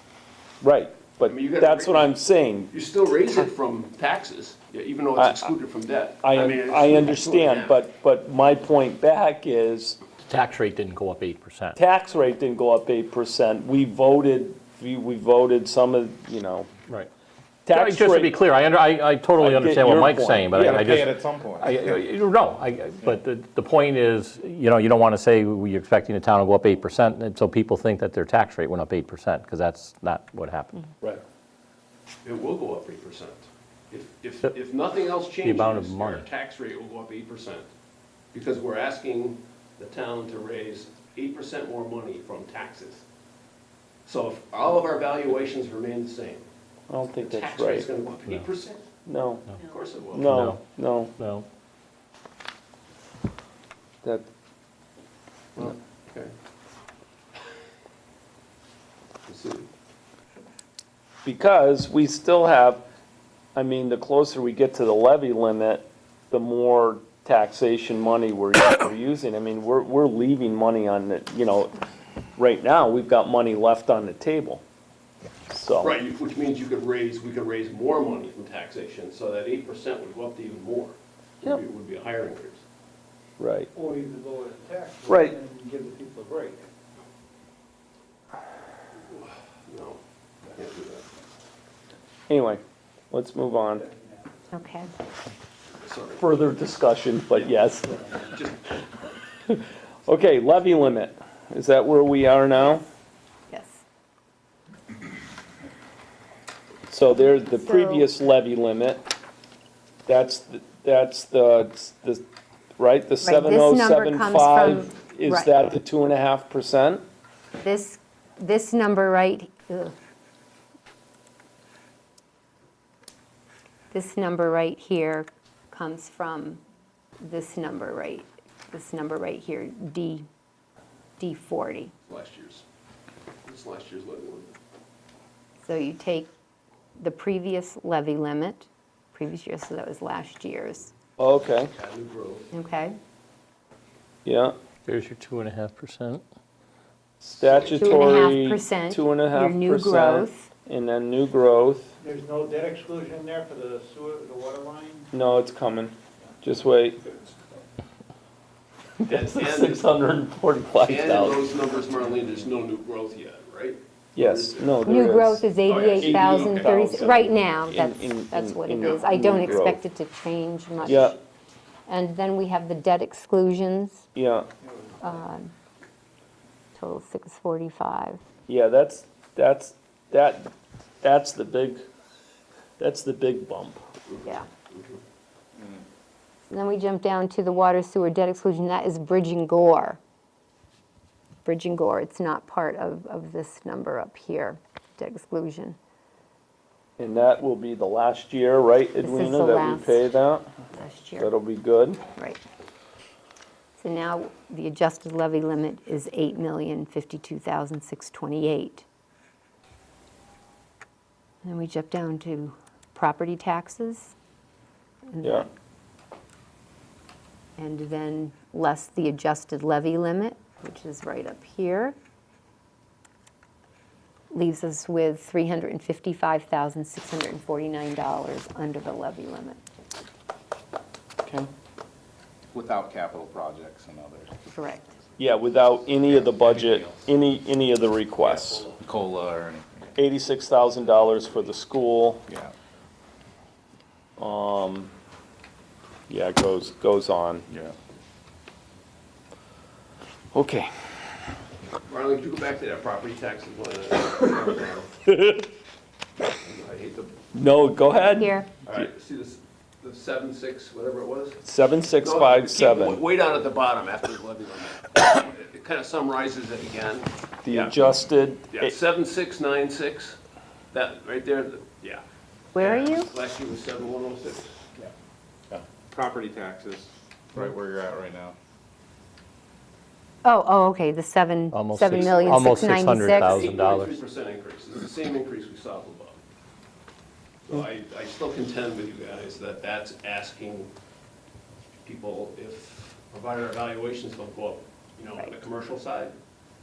Right, but I mean, you gotta that's what raise- I'm saying. You still raise it from taxes, yeah, even though I- it's excluded from debt. I, mean, it's- I understand, but, but my point back is, Tax rate didn't go up 8%. tax rate didn't go up eight percent. We voted, we, we voted some of, you know, Right. tax Just to be rate. clear, I under, I I I totally get understand what your Mike's point. saying, but You I- I gotta pay it just, at some point. I, I- you- no, I- I- but the, the point is, you know, you don't want to say you're expecting the town to go up 8%, and so people think that their tax rate went up 8%, because that's not what happened. Right. It will go up eight percent. If, if, Yep. if nothing else changes, amount of our money. tax rate will go up eight percent. Because we're asking the town to raise eight percent more money from taxes. So if all of our valuations remain the same, I don't think the that's tax rate's right. gonna go up eight percent? No, Of course it will. no, no, No. that, Well, okay. We'll see. because we still have, I mean, the closer we get to the levy limit, the more taxation money we're, we're using. I mean, we're, we're leaving money on the, you know, right now, we've got money left on the table. So. Right, you- which means you could raise, we could raise more money from taxation, so that eight percent would go up to even more. It would be- would be a higher increase. Right. Or even lower the tax Right. rate and give the people a break. No, I can't do that. Anyway, let's move on. Okay. Sorry, Further discussion, but yes. just, Okay, levy limit. Is that where we are now? Yes. So there's the So- previous levy limit. That's, the- that's the, the, right, the Right, seven oh this number seven comes five? from- Is right. that the two and a half percent? This, this number right, ugh. this number right here comes from this number right, this number right here, D, D40. last year's, this last year's levy limit. So you take the previous levy limit, previous year, so that was last year's, Okay, Avenue Grove, okay? yeah. There's your 2.5%. Statutory. 2.5%, Two and a half your new percent, growth. And then new growth. There's no debt exclusion in there for the sewer, the water line? No, it's coming. Just wait. That's And- six hundred and forty-five And in thousand. those numbers, Marlene, there's no new growth yet, right? Yes, no, there is. New growth is Oh, yeah, 88,036, 88,000. right now, In- in- that's, that's in- what in it is. I new don't growth. expect it to change much. Yeah, And then we have the debt exclusions, yeah, total 645. yeah, that's, that's, that, that's the big, that's the big bump. Yeah. And then we jump down to the water sewer debt exclusion, that is Bridge and Gore. Bridge and Gore, it's not part of, of this number up here, debt exclusion. And that will be the last year, right, is Edwina, the that we last. pay that? Last year. That'll be good. Right. So now, the adjusted levy limit is eight million fifty-two thousand six twenty-eight. Then we jump down to property taxes, Mm-hmm. Yeah, and then less the adjusted levy limit, which is right up here. Leaves us with three hundred and fifty-five thousand six hundred and forty-nine dollars under the levy limit. okay. Without capital projects and others, Correct. Yeah, without any of the budget, any, any of the requests. COLA or anything, Eighty-six thousand dollars for the school, yeah, yeah, it goes, goes on. yeah. Okay. Marlene, could you go back to that property taxes line? item? I hate the, No, go ahead. Here, all right, see this, the seven, six, whatever it was? Seven, six, five, Keep- seven, Way down at the bottom after the levy limit. It kind of summarizes it again. the Yeah. adjusted, Yeah, seven, six, nine, six, that, right there, the- yeah. where are Yeah, you? Last year was seven, one, oh, six. Property taxes, right where you're at right now. Oh, oh, okay, the seven, Almost seven six- million, almost six ninety-six. 600,000. $1,000. Eight percent increase, it's the same increase we saw above. So I, I still contend with you guys that that's asking people if provider evaluations don't go up, you know, on the Right. commercial side,